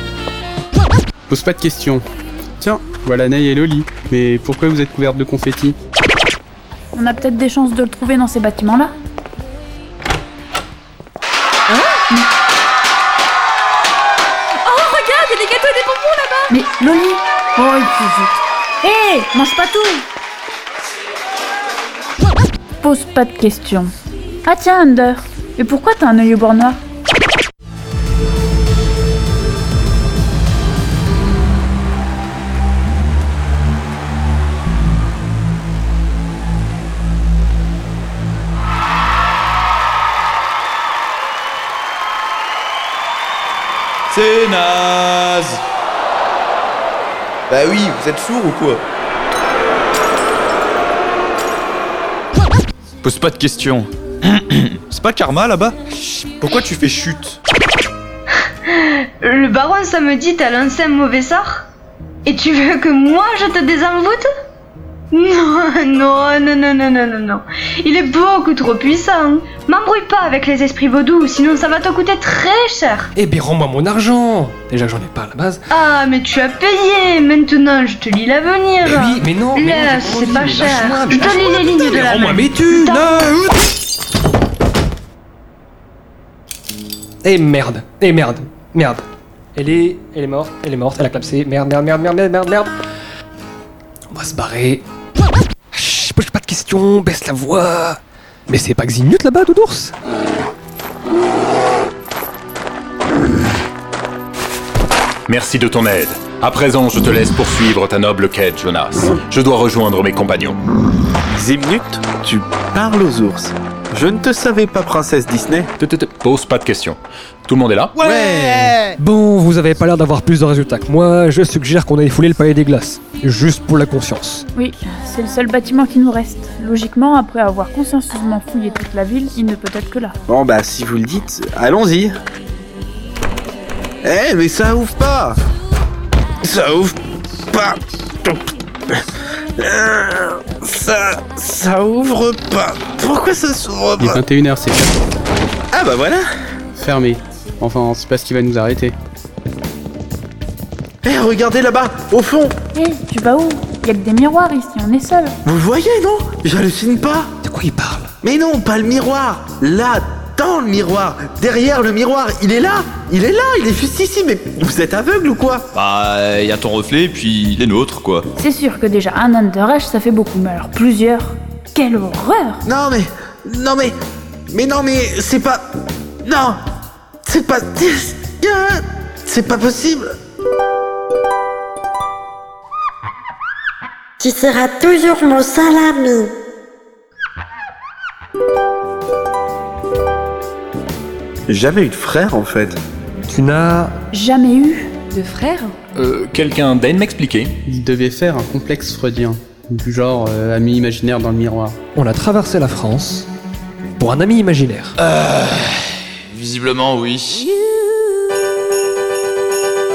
Pose pas de questions. Tiens, voilà Ney et Loli. Mais pourquoi vous êtes couvertes de confettis On a peut-être des chances de le trouver dans ces bâtiments-là. Hein Oh, regarde, il y a des gâteaux et des bonbons là-bas Mais Loli Oh, il faut vite. Hé Mange pas tout Pose pas de questions. Ah tiens, Under, mais pourquoi t'as un œil au bord noir C'est naze Bah oui, vous êtes sourd ou quoi Pose pas de questions. C'est pas Karma là-bas Pourquoi tu fais chute Le baron samedi t'a lancé un mauvais sort Et tu veux que moi je te désenvoûte Non, non, non, non, non, non, non, non. Il est beaucoup trop puissant. M'embrouille pas avec les esprits vaudous, sinon ça va te coûter très cher. Eh bien, rends-moi mon argent Déjà que j'en ai pas à la base. Ah, mais tu as payé. Maintenant, je te lis l'avenir. Mais Eh oui, mais non, mais non, Ah, j'ai pas Là, c'est envie, pas mais cher. lâche-moi, mais Je te lis lâche-moi, les lignes de putain, mais la rends-moi main. mes thunes, Attends. là. Eh merde Eh merde Merde Elle est... Elle est morte, elle est morte, elle a clapsé. Merde, merde, merde, merde, merde, merde, merde On va se barrer. Chut, pose pas de questions, baisse la voix Mais c'est pas Xignut là-bas, Doudours Merci de ton aide. À présent, je te laisse poursuivre ta noble quête, Jonas. Je dois rejoindre mes compagnons. Zimnut, tu parles aux ours. Je ne te savais pas princesse Disney. Pose pas de questions. Tout le monde est là Bon, vous avez pas l'air d'avoir plus de résultats que moi, je suggère qu'on aille fouler le palais des glaces. Juste pour la conscience. Oui, c'est le seul bâtiment qui nous reste. Logiquement, après avoir consciencieusement fouillé toute la ville, il ne peut être que là. Bon bah si vous le dites, allons-y. Eh mais ça ouvre pas Ça ouvre pas Euh, Ça... ça ouvre pas Pourquoi ça s'ouvre Il est pas 21h, c'est fermé. Ah bah voilà fermé. Enfin, c'est pas ce qui va nous arrêter. Eh regardez là-bas, au fond Hé, tu vas où Il y a que des miroirs ici, on est seul. Vous le voyez, non J'hallucine pas De quoi il parle Mais non, pas le miroir Là, dans le miroir Derrière le miroir Il est là Il est là Il est juste ici Mais vous êtes aveugle ou quoi Bah, y a ton reflet, puis les nôtres, quoi. C'est sûr que déjà un underage, ça fait beaucoup, mais alors plusieurs Quelle horreur Non mais... Non mais... Mais non mais... C'est pas... Non C'est pas... C'est pas possible Tu seras toujours mon seul ami. Jamais eu de frère en fait. Tu n'as... Jamais eu de frère Euh, quelqu'un daigne m'expliquer Il devait faire un complexe freudien. Du genre euh, ami imaginaire dans le miroir. On a traversé la France pour un ami imaginaire. Euh, visiblement, oui.